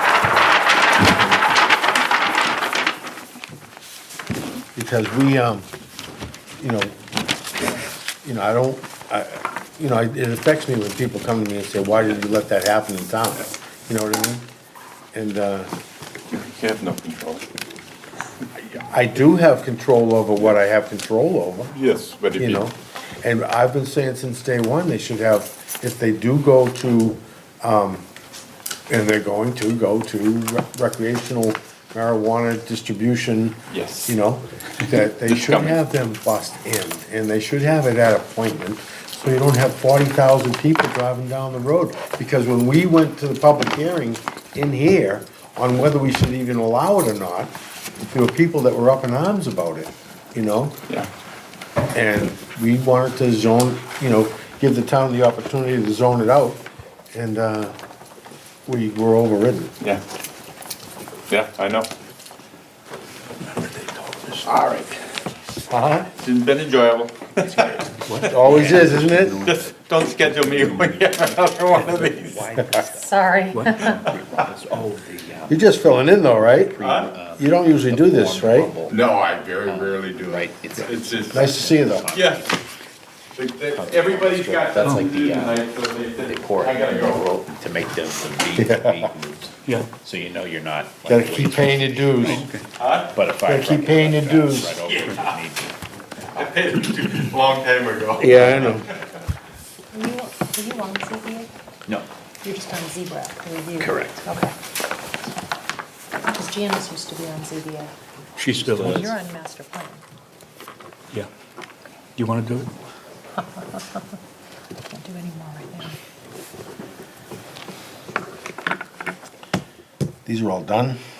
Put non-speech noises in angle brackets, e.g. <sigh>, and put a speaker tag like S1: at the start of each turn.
S1: because we, um, you know, you know, I don't, I, you know, it affects me when people come to me and say, why did you let that happen in town? You know what I mean? And, uh,
S2: You have no control.
S1: I do have control over what I have control over.
S2: Yes, but if
S1: you
S2: you,
S1: know? And I've been saying since day one, they should have, if they do go to, um, and they're going to go to recreational marijuana distribution.
S2: Yes.
S1: You know, that they
S2: It's
S1: should
S2: coming.
S1: have them bust in, and they should have it at appointment, so you don't have forty thousand people driving down the road. Because when we went to the public hearing in here on whether we should even allow it or not, there were people that were up in arms about it, you know?
S2: yeah,
S1: And we wanted to zone, you know, give the town the opportunity to zone it out, and, uh, we were overridden.
S2: yeah. Yeah, I know. All right.
S1: Uh-huh.
S2: It's been enjoyable.
S1: It always is, isn't it?
S2: Just don't schedule me <laughs> when you have another one of these.
S3: Sorry.
S4: uh,
S1: You're just filling in though, right? You don't usually do this, right?
S2: No, I very rarely do it. It's
S1: Nice
S2: just,
S1: to see you though.
S2: yeah. They- they- Everybody's got
S4: That's
S2: something
S4: like
S2: to do
S4: the, uh,
S2: tonight, so they
S4: They
S2: said,
S4: pour
S2: I
S4: it
S2: gotta
S4: in the
S2: go.
S4: rope to make them some beef, beef moves.
S5: Yeah.
S4: So you know you're not. like,
S1: Gotta keep
S4: waiting.
S1: paying your dues.
S4: But a
S1: gotta
S4: fire
S1: keep
S4: truck is
S1: paying your
S4: like that,
S1: dues.
S4: right over if you need to.
S2: I paid it a long time ago.
S1: Yeah, I know.
S3: Were you, were you on ZBA?
S4: No,
S3: You're just on Zebra review?
S4: Correct.
S3: Okay. Because Janice used to be on ZBA.
S5: She still
S3: Well,
S5: is.
S3: you're on master plan.
S5: Yeah. You want to do it?
S3: I Can't do any more right now.
S1: These are all done?